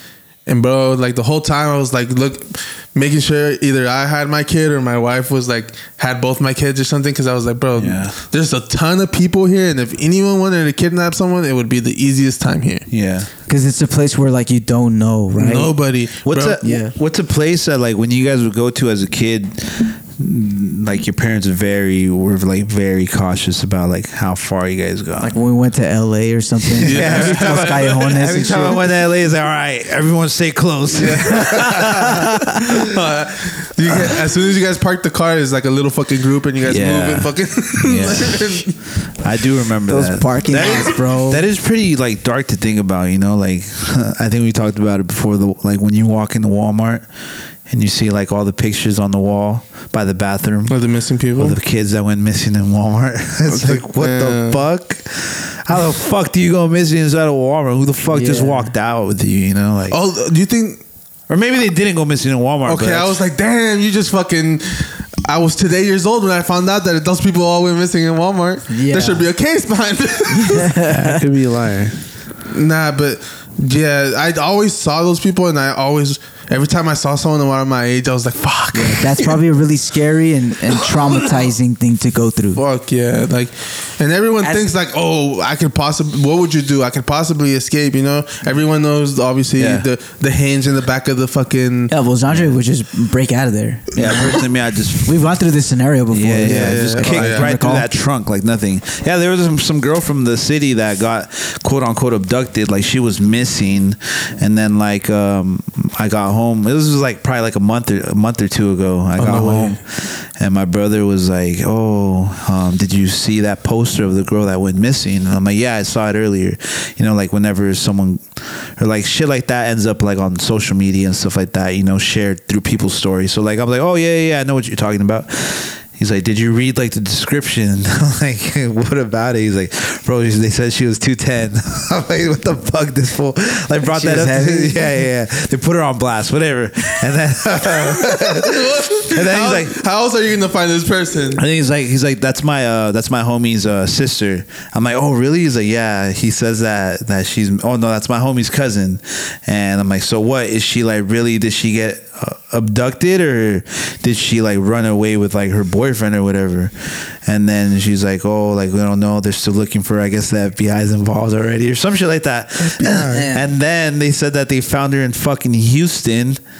and bro, like the whole time I was like, look, making sure either I had my kid or my wife was like had both my kids or something, because I was like, bro, there's a ton of people here, and if anyone wanted to kidnap someone, it would be the easiest time here. Yeah. Because it's a place where like you don't know, right? Nobody. What's bro. a What's a place that like when you guys would go to as a kid, like your parents very were like very cautious about like how far you guys go. Like when we went to LA or something. Yeah. Los callejones Every and time I shit. went to LA, it's like, all right, everyone stay close. Uh, you get- as soon as you guys park the car, it's like a little fucking group, and you guys Yeah. move and fucking. I do remember Those that. parking That is- lots, bro. That is pretty like dark to think about, you know. Like I think we talked about it before. The like when you walk into Walmart and you see like all the pictures on the wall by the bathroom of the missing people, of the kids that went missing in Walmart. it's like, what the fuck? How the fuck do you go missing inside of Walmart? Who the fuck just Yeah. walked out with you? You know, like oh, do you think? or maybe they didn't go missing in Walmart. Okay, but I was like, damn, you just fucking. I was today years old when I found out that those people all went missing in Walmart. Yeah. There should be a case behind this. I could be a liar. nah, but yeah, I always saw those people, and I always every time I saw someone around my age, I was like, fuck, That's probably a really scary and, and traumatizing thing to go through. fuck yeah, like. And everyone As- thinks like, oh, I could possibly. What would you do? I could possibly escape. You know, everyone knows obviously Yeah. the the hinge in the back of the fucking. Yeah, well, Andre would just break out of there. Yeah, personally, me, I just We've gone through this scenario before. Yeah, yeah, If just I kicked can right through recall. that trunk like nothing. Yeah, there was some, some girl from the city that got quote unquote abducted. Like she was missing, and then like um, I got home. This was like probably like a month or a month or two ago. I got no way. home, and my brother was like, "Oh, um, did you see that poster of the girl that went missing?" And I'm like, "Yeah, I saw it earlier." You know, like whenever someone or like shit like that ends up like on social media and stuff like that. You know, shared through people's stories. So like I'm like, "Oh yeah, yeah, yeah, I know what you're talking about." He's like, did you read like the description? I'm like, what about it? He's like, bro, they said she was two ten. I'm like, what the fuck, this fool? Like brought She that was up. heavy? yeah, yeah, yeah. They put her on blast, whatever. And then, and then how, he's like, how else are you gonna find this person? and then he's like, he's like, that's my, uh, that's my homie's uh, sister. I'm like, oh really? He's like, yeah. He says that that she's, oh no, that's my homie's cousin. And I'm like, so what? Is she like really? Did she get uh, abducted or did she like run away with like her boyfriend or whatever? And then she's like, oh, like we don't know. They're still looking for. her. I guess the FBI's involved already or some shit like that. and then they said that they found her in fucking Houston